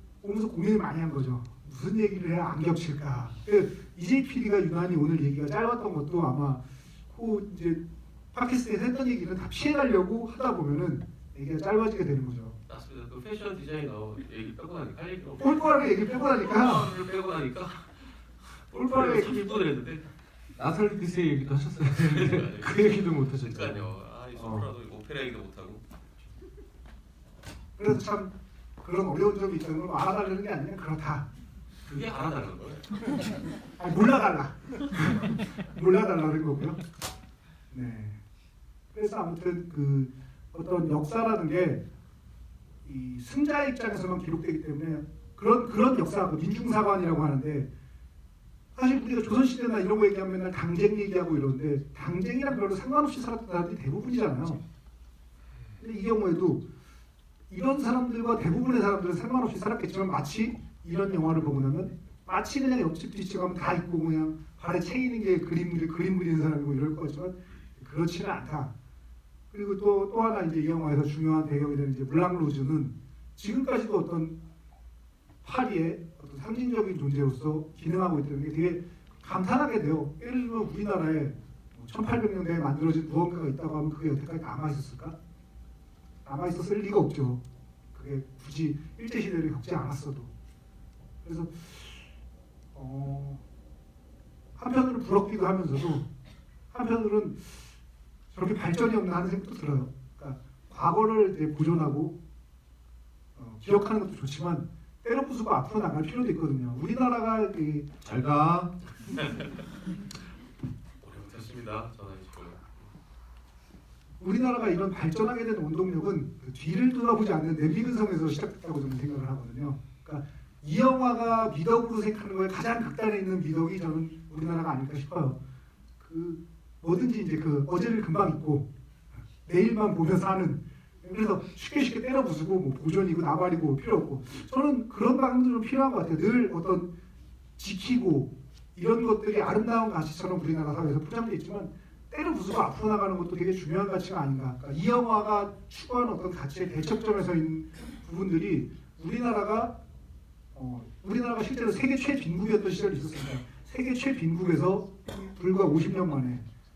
오면서 고민을 많이 한 거죠. 무슨 얘기를 해야 안 겹칠까. 그 이제 PD가 유난히 오늘 얘기가 짧았던 것도 아마 그 이제 팟캐스트에서 했던 얘기는 다 피해가려고 하다 보면은 얘기가 짧아지게 되는 거죠. 맞습니다. 그 패션 디자이너 얘기 빼고 나니까 할 얘기가 꼴꼴하게 얘기 빼고 나니까 를 빼고 나니까 꼴꼴하게 꼴찌를 30분을 했는데 나설리티스의 얘기도 하셨어야 되는데 그 얘기도 못 하셨죠. 그러니까요. 아, 이 소프라도 오페라 얘기도 못하고 그래서 참 그런 어려운 점이 있다는 걸 알아달라는 게 아니라 그렇다. 그게 알아달라는 거예요. 아니, 몰라달라. 몰라달라는 거고요. 네. 그래서 아무튼 그 어떤 역사라는 게 이 승자 의 입장에서만 기록되기 때문에 그런 그런 역사고 민중사관이라고 하는데 사실 우리가 조선시대나 이런 거 얘기하면 맨날 당쟁 얘기하고 이러는데 당쟁이랑 별로 상관없이 살았던 사람들이 대부분이잖아요. 근데 이 경우에도 이런 사람들과 대부분의 사람들은 상관없이 살았겠지만 마치 이런 영화를 보고 나면 마치 그냥 옆집 뒤집 가면 다 있고 그냥 발에 채 있는 게 그림 그림 그리는 사람이고 이럴 거지만 그렇지는 않다. 그리고 또 또 하나 이제 이 영화에서 중요한 배경이 되는 이제 블랑루즈는 지금까지도 어떤 파리의 어떤 상징적인 존재로서 기능하고 있다는 게 되게 감탄하게 돼요. 예를 들면 우리나라에 1800년대에 만들어진 무언가가 있다고 하면 그게 여태까지 남아 있었을까? 남아 있었을 리가 없죠. 그게 굳이 일제 시대를 겪지 않았어도. 그래서 어, 한편으로는 부럽기도 하면서도 한편으로는 저렇게 발전이 없나 하는 생각도 들어요. 그러니까 과거를 보존하고 어, 기억하는 것도 좋지만 때려 부수고 앞으로 나갈 필요도 있거든요. 우리나라가 이 잘 가. 못했습니다. 전화주시고요. 우리나라가 이런 발전하게 된 원동력은 그 뒤를 돌아보지 않는 냄비근성에서 시작됐다고 저는 생각을 하거든요. 그러니까 이 영화가 미덕으로 생각하는 거에 가장 극단에 있는 미덕이 저는 우리나라가 아닐까 싶어요. 그 뭐든지 이제 그 어제를 금방 잊고 내일만 보며 사는 그래서 쉽게 쉽게 때려 부수고 뭐 보존이고 나발이고 필요 없고 저는 그런 방법도 좀 필요한 것 같아요. 늘 어떤 지키고 이런 것들이 아름다운 가치처럼 우리나라 사회에서 포장돼 있지만 때려 부수고 앞으로 나가는 것도 되게 중요한 가치가 아닌가. 그러니까 이 영화가 추구하는 어떤 가치의 대척점에 서 있는 부분들이 우리나라가 어, 우리나라가 실제로 세계 최빈국이었던 시절이 있었습니다. 세계 최빈국에서 불과 50년 만에